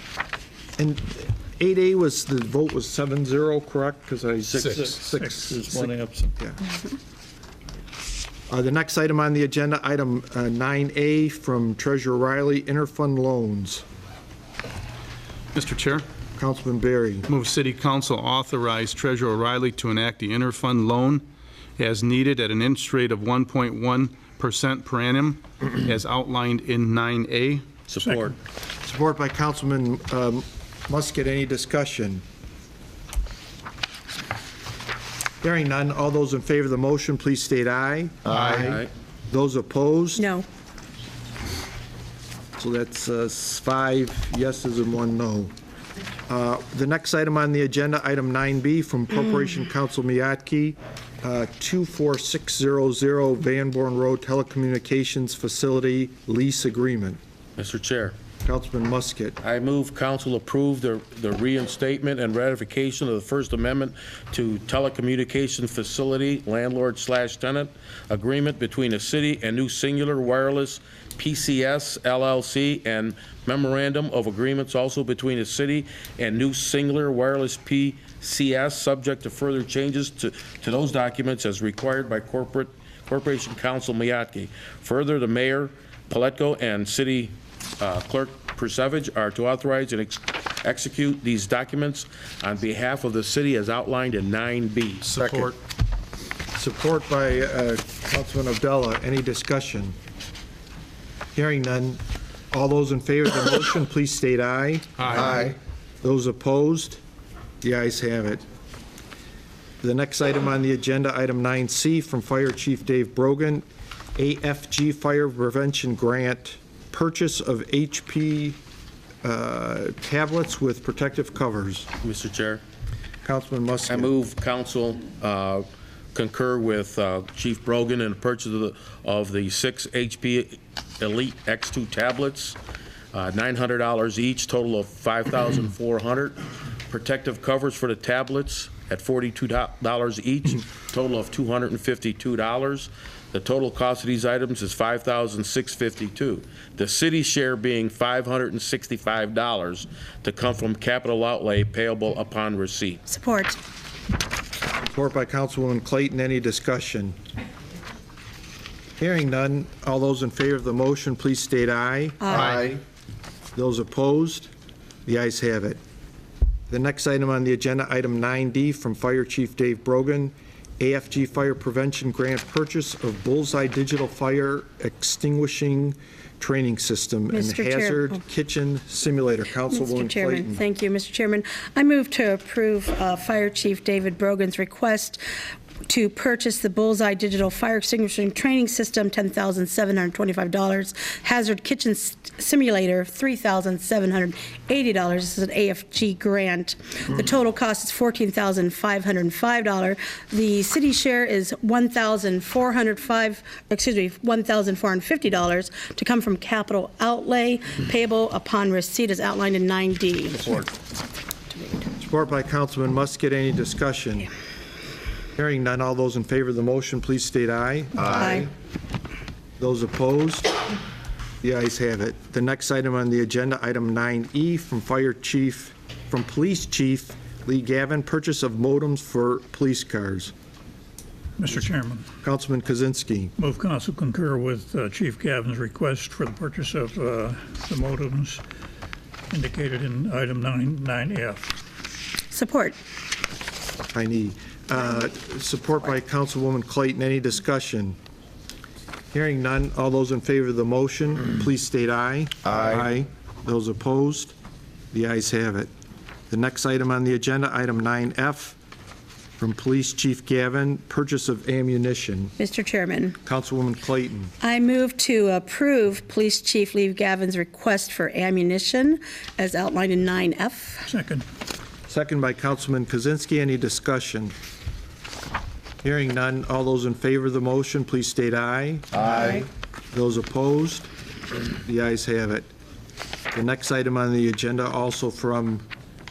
And 8A was, the vote was 7-0, correct? Because I... Six. Six is There's one absent. Yeah. Uh, The next item on the agenda, item uh, 9A from Treasurer Riley, interfund loans. Mr. Chair, Councilman Berry. move City Council authorize Treasurer O'Reilly to enact the interfund loan as needed at an interest rate of 1.1% per annum as outlined in 9A. Support. Support by Councilman um, Musket. Any discussion? Hearing none. All those in favor of the motion, please state aye. Aye. Those opposed? No. So that's uh, five yeses and one no. Uh, The next item on the agenda, item 9B, from Corporation Counsel Miyake, uh, 24600 Van Born Road Telecommunications Facility Lease Agreement. Mr. Chair, Councilman Musket. I move council approve the the reinstatement and ratification of the First Amendment to telecommunication facility landlord slash tenant agreement between the city and New Singular Wireless PCS LLC and memorandum of agreements also between the city and New Singular Wireless PCS, subject to further changes to to those documents as required by corporate Corporation Counsel Miyake. Further, the mayor, Pletko, and city uh, clerk Persevage are to authorize and ex- execute these documents on behalf of the city as outlined in 9B. Support. Support by uh, Councilman Abdullah. Any discussion? Hearing none. All those in favor of the motion, please state aye. Aye. Those opposed? The ayes have it. The next item on the agenda, item 9C, from Fire Chief Dave Brogan, AFG Fire Prevention Grant, purchase of HP uh, tablets with protective covers. Mr. Chair, Councilman Musket. I move council uh, concur with uh, Chief Brogan in the purchase of the, of the six HP Elite X2 tablets, uh, $900 each, total of 5,400. Protective covers for the tablets at $42 each, total of $252. The total cost of these items is $5,652. The city share being $565 to come from capital outlay payable upon receipt. Support. Support by Councilwoman Clayton. Any discussion? Hearing none. All those in favor of the motion, please state aye. Aye. Those opposed? The ayes have it. The next item on the agenda, item 9D, from Fire Chief Dave Brogan, AFG Fire Prevention Grant Purchase of Bullseye Digital Fire Extinguishing Training System and Mr. Chair- Hazard Kitchen Simulator. Mr. Councilwoman Chairman, Clayton. thank you, Mr. Chairman. I move to approve uh, Fire Chief David Brogan's request to purchase the Bullseye Digital Fire Extinguishing Training System, $10,725, Hazard Kitchen S- Simulator, $3,780. This is an AFG grant. The total cost is $14,505. The city share is $1,405, excuse me, $1,450 to come from capital outlay payable upon receipt as outlined in 9D. Support by Councilman Musket. Any discussion? Hearing none. All those in favor of the motion, please state aye. Aye. Those opposed? The ayes have it. The next item on the agenda, item 9E, from Fire Chief, from Police Chief Lee Gavin, purchase of modems for police cars. Mr. Chairman, Councilman Kozinski. move council concur with uh, Chief Gavin's request for the purchase of uh, the modems indicated in item 9, 9F. Support. I need. Uh, Support by Councilwoman Clayton. Any discussion? Hearing none. All those in favor of the motion, please state aye. Aye. Those opposed? The ayes have it. The next item on the agenda, item 9F, from Police Chief Gavin, purchase of ammunition. Mr. Chairman, Councilwoman Clayton. I move to approve Police Chief Lee Gavin's request for ammunition as outlined in 9F. Second. Second by Councilman Kozinski. Any discussion? Hearing none. All those in favor of the motion, please state aye. Aye. Those opposed? The ayes have it. The next item on the agenda, also from